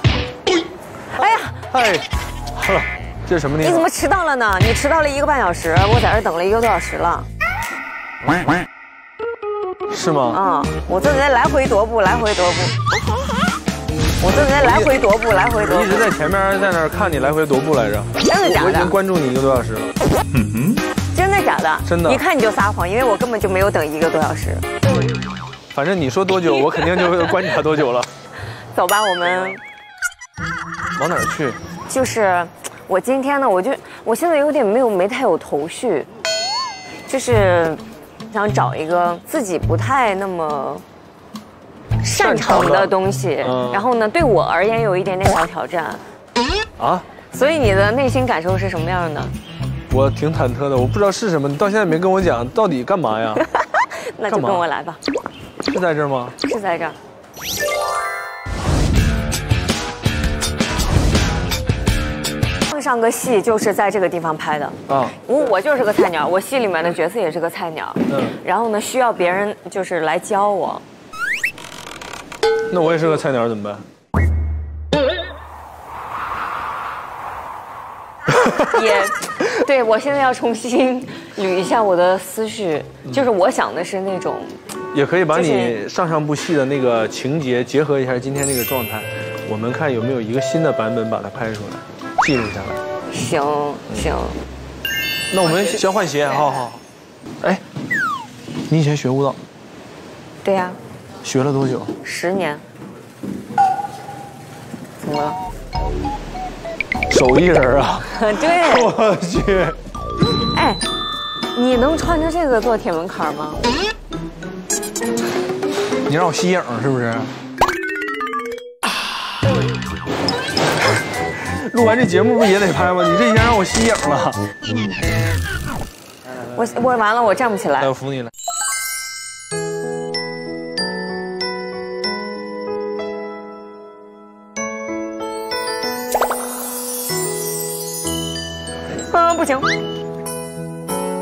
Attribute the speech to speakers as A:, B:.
A: 哎呀，
B: 嗨，呵，这是什么地方？
A: 你怎么迟到了呢？你迟到了一个半小时，我在这等了一个多小时了。
B: 是吗？
A: 啊、我正在来回踱步，来回踱步。我正在来回踱步，来回踱步。
B: 一直在前面在那儿看你来回踱步来着。
A: 真的假的
B: 我已经？关注你一个多小时了。
A: 嗯哼真的假的？
B: 真的
A: 一看你就撒谎，因为我根本就没有等一个多小时。
B: 反正你说多久，我肯定就会观察多久了。
A: 走吧，我们
B: 往哪儿去？
A: 就是我今天呢，我就我现在有点没有没太有头绪，就是想找一个自己不太那么擅长的东西，
B: 嗯
A: 然后呢，对我而言有一点点小挑战。
B: 啊？
A: 所以你的内心感受是什么样的？
B: 我挺忐忑的，我不知道是什么。你到现在没跟我讲到底干嘛呀？
A: 那就跟我来吧，
B: 是在这儿吗？
A: 是在这儿。上个戏就是在这个地方拍的，
B: 啊，
A: 我我就是个菜鸟，我戏里面的角色也是个菜鸟，
B: 嗯
A: 然后呢需要别人就是来教我，
B: 那我也是个菜鸟怎么办？
A: 也，对我现在要重新捋一下我的思绪，就是我想的是那种，
B: 也可以把你上上部戏的那个情节结合一下今天这个状态，我们看有没有一个新的版本把它拍出来，记录下来。
A: 行行，
B: 那我们先换鞋，好好。哎，你以前学舞蹈
A: 对呀、
B: 学了多久？
A: 十年，怎么了？
B: 手艺人啊！
A: 对，
B: 我去，
A: 哎，你能穿着这个做铁门槛吗？
B: 你让我吸影是不是？录完这节目不也得拍吗？你这一下让我吸影了。
A: 我我完了，我站不起来
B: 来，我。扶你来。
A: 嗯，不行，